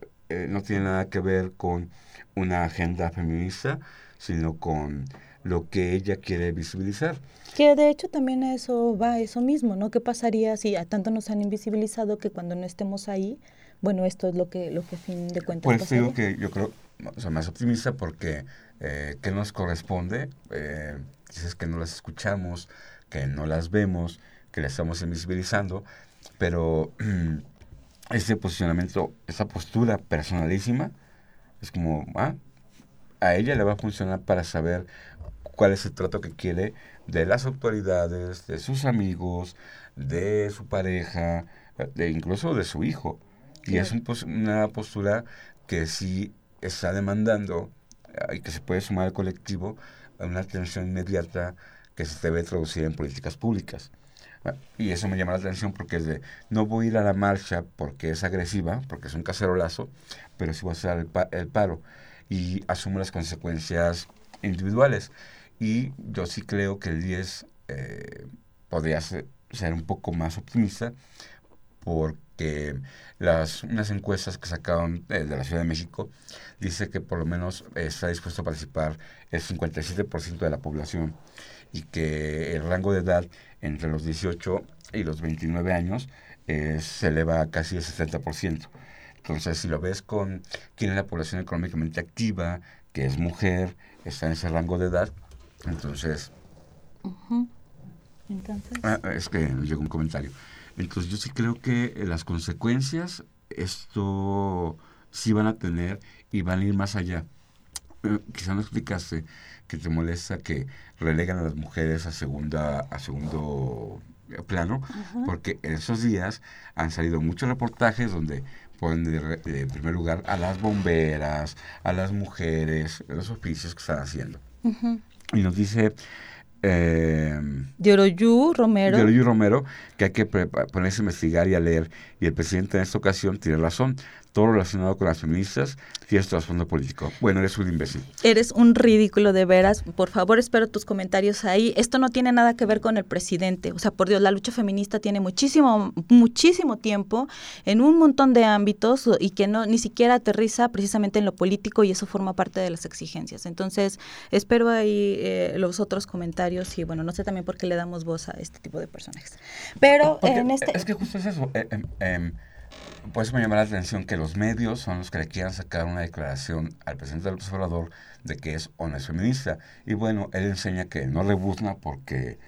eh, no tiene nada que ver con una agenda feminista, sino con lo que ella quiere visibilizar. Que de hecho también eso va eso mismo, ¿no? ¿Qué pasaría si a tanto nos han invisibilizado que cuando no estemos ahí, bueno, esto es lo que, lo que a fin de cuentas Pues digo que yo creo, o sea, más optimista porque eh, ¿qué nos corresponde? Eh, dices que no las escuchamos, que no las vemos, que las estamos invisibilizando, pero ese posicionamiento, esa postura personalísima, es como, ah, a ella le va a funcionar para saber cuál es el trato que quiere de las autoridades, de sus amigos, de su pareja, de incluso de su hijo. Y es una postura que sí está demandando y que se puede sumar al colectivo a una atención inmediata que se debe traducir en políticas públicas. Y eso me llama la atención porque es de, no voy a ir a la marcha porque es agresiva, porque es un cacerolazo, pero sí voy a hacer el, el paro y asumo las consecuencias individuales. Y yo sí creo que el 10 eh, podría ser, un poco más optimista porque las, unas encuestas que sacaron eh, de la Ciudad de México dice que por lo menos está dispuesto a participar el 57% de la población y que el rango de edad entre los 18 y los 29 años eh, se eleva a casi el 60%. Entonces, si lo ves con quién es la población económicamente activa, que es mujer, está en ese rango de edad, entonces... Ah, es que llegó un comentario. Entonces yo sí creo que las consecuencias esto sí van a tener y van a ir más allá. Eh, quizá no explicaste que te molesta que relegan a las mujeres a segunda a segundo plano, porque en esos días han salido muchos reportajes donde ponen de, en primer lugar a las bomberas, a las mujeres, los oficios que están haciendo. Y nos dice eh, Dioroyu Romero. Romero, que hay que ponerse a investigar y a leer. Y el presidente en esta ocasión tiene razón todo relacionado con las feministas tienes trasfondo político. Bueno, eres un imbécil. Eres un ridículo de veras. Por favor, espero tus comentarios ahí. Esto no tiene nada que ver con el presidente. O sea, por Dios, la lucha feminista tiene muchísimo, muchísimo tiempo en un montón de ámbitos y que no ni siquiera aterriza precisamente en lo político y eso forma parte de las exigencias. Entonces, espero ahí eh, los otros comentarios y bueno, no sé también por qué le damos voz a este tipo de personajes. Pero en este... Es que justo es eso. Eh, em, em, por eso me llama la atención que los medios son los que le quieran sacar una declaración al presidente del observador de que es o no es feminista. Y bueno, él enseña que no rebuzna porque